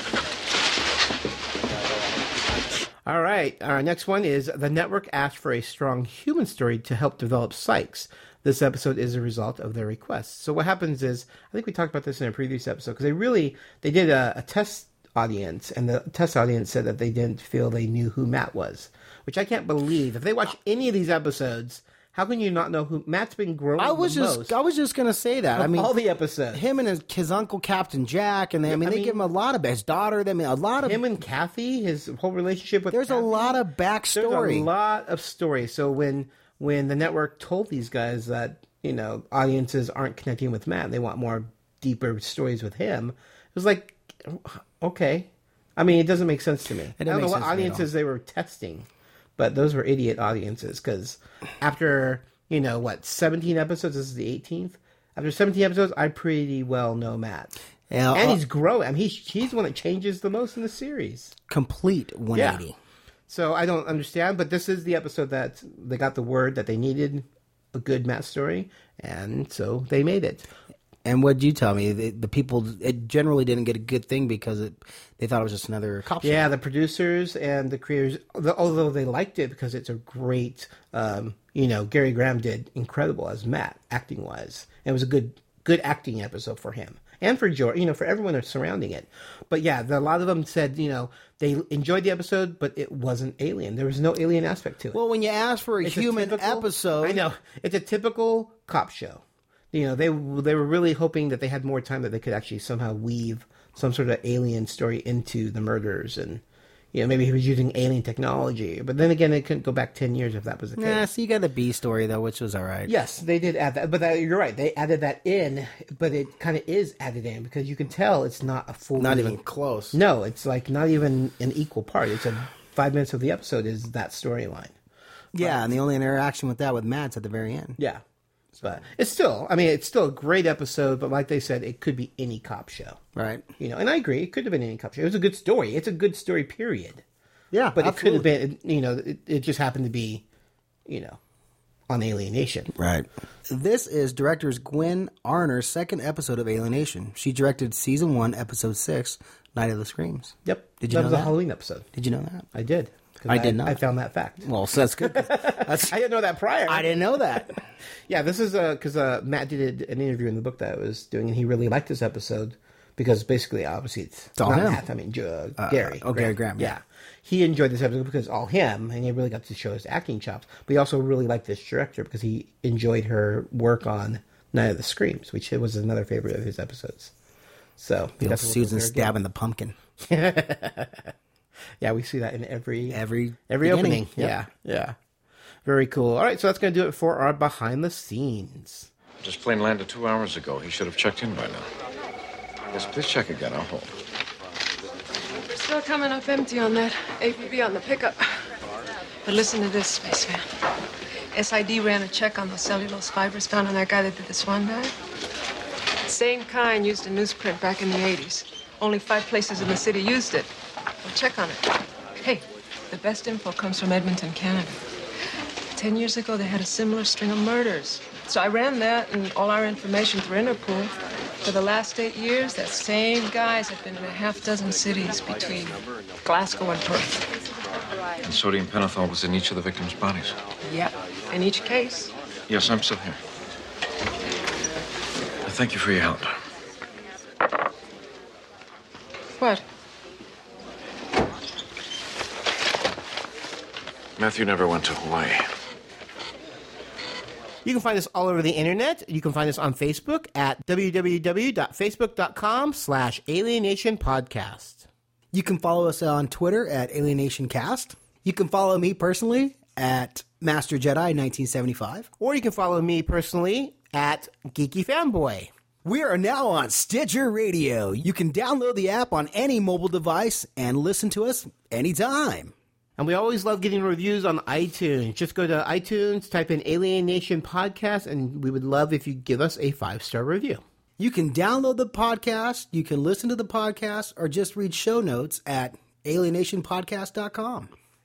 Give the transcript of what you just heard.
All right, our next one is the network asked for a strong human story to help develop Sykes. This episode is a result of their request. So what happens is, I think we talked about this in a previous episode because they really they did a, a test audience, and the test audience said that they didn't feel they knew who Matt was, which I can't believe. If they watch any of these episodes, how can you not know who Matt's been growing? I was the just, most I was just gonna say that. I of mean, all the episodes. him and his, his uncle Captain Jack, and they, I mean, they give him a lot of his daughter. They I mean a lot of him and Kathy, his whole relationship with There's a lot of There's backstory. a lot of story. So when when the network told these guys that you know audiences aren't connecting with Matt, they want more deeper stories with him. It was like, okay, I mean, it doesn't make sense to me. I don't didn't know make what sense to me at audiences they were testing, but those were idiot audiences because after you know what, 17 episodes. This is the 18th. After 17 episodes, I pretty well know Matt. Yeah, and uh, he's growing. I mean, he's, he's the one that changes the most in the series. complete 180. So I don't understand, but this is the episode that they got the word that they needed a good Matt story, and so they made it. And what'd you tell me? The, the people it generally didn't get a good thing because it, they thought it was just another cop show. Yeah, the producers and the creators, the- although they liked it because it's a great, um, you know, Gary Graham did incredible as Matt acting wise. It was a good, good acting episode for him and for George, you know, for everyone that's surrounding it. But yeah, the, a lot of them said, you know, they enjoyed the episode, but it wasn't alien. There was no alien aspect to it. Well, when you ask for a It's a human typical- episode, I know it's a typical cop show. You know, they they were really hoping that they had more time that they could actually somehow weave some sort of alien story into the murders and you know, maybe he was using alien technology. But then again, it couldn't go back 10 years if that was the case. Nah, so you got the B story though, which was all right. Yes, they did add that, but that, you're right. They added that in, but it kind of is added in because you can tell it's not a full. Not even close. No, it's like not even an equal part. It's a five minutes of the episode is that storyline. Yeah, and the only interaction with that with Matt's at the very end. Yeah, but it's still. I mean, it's still a great episode. But like they said, it could be any cop show, right? You know, and I agree. It could have been any cop show. It was a good story. It's a good story. Period. Yeah, but it could have been. You know, it, it just happened to be, you know, on Alienation. Right. This is directors Gwen Arner's second episode of Alienation. She directed season one, episode six, Night of the Screams. Yep. Did you that know was that? a Halloween episode? Did you know that? I did. 'Cause I did not. I found that fact. Well, so that's good. That's, I didn't know that prior. I didn't know that. Yeah, this is because uh, Matt did an interview in the book that I was doing, and he really liked this episode because basically, obviously, it's, all not him. Matt, I mean, Jo- Uh, Gary. oh, Gary Graham, yeah. Yeah. He enjoyed this episode because all him, and he really got to show his acting chops. But he also really liked this director because he enjoyed her work on Night of the Screams, which was another favorite of his episodes. So The old that's what Susan we're doing. stabbing the pumpkin. Yeah, we see that in every Every every beginning. opening. Yep. Yeah, yeah. Very cool. All right, so that's going to do it for our behind the scenes. Just plane landed two hours ago. He should have checked in by now. Yes, please check again. I'll hold. We're still coming up empty on that APB on the pickup. But listen to this, spaceman. SID ran a check on the cellulose fibers found in that guy that did the swan dive. Same kind used in newsprint back in the 80s. Only five places in the city used it. Well, check on it. Hey, the best info comes from Edmonton, Canada. Ten years ago, they had a similar string of murders. So I ran that and all our information through Interpol. For the last eight years, that same guys have been in a half dozen cities between Glasgow and Perth. And sodium pentothal was in each of the victims' bodies. Yep. In each case, Yes, I'm still here. Thank you for your help. what? Matthew never went to Hawaii. You can find us all over the internet. You can find us on Facebook at www.facebook.com slash alienation podcast. You can follow us on Twitter at AlienationCast. You can follow me personally at Master Jedi 1975. Or you can follow me personally at Geeky Fanboy. We are now on Stitcher Radio. You can download the app on any mobile device and listen to us anytime. And we always love getting reviews on iTunes. Just go to iTunes, type in Alienation Podcast, and we would love if you give us a five-star review. You can download the podcast, you can listen to the podcast, or just read show notes at alienationpodcast.com.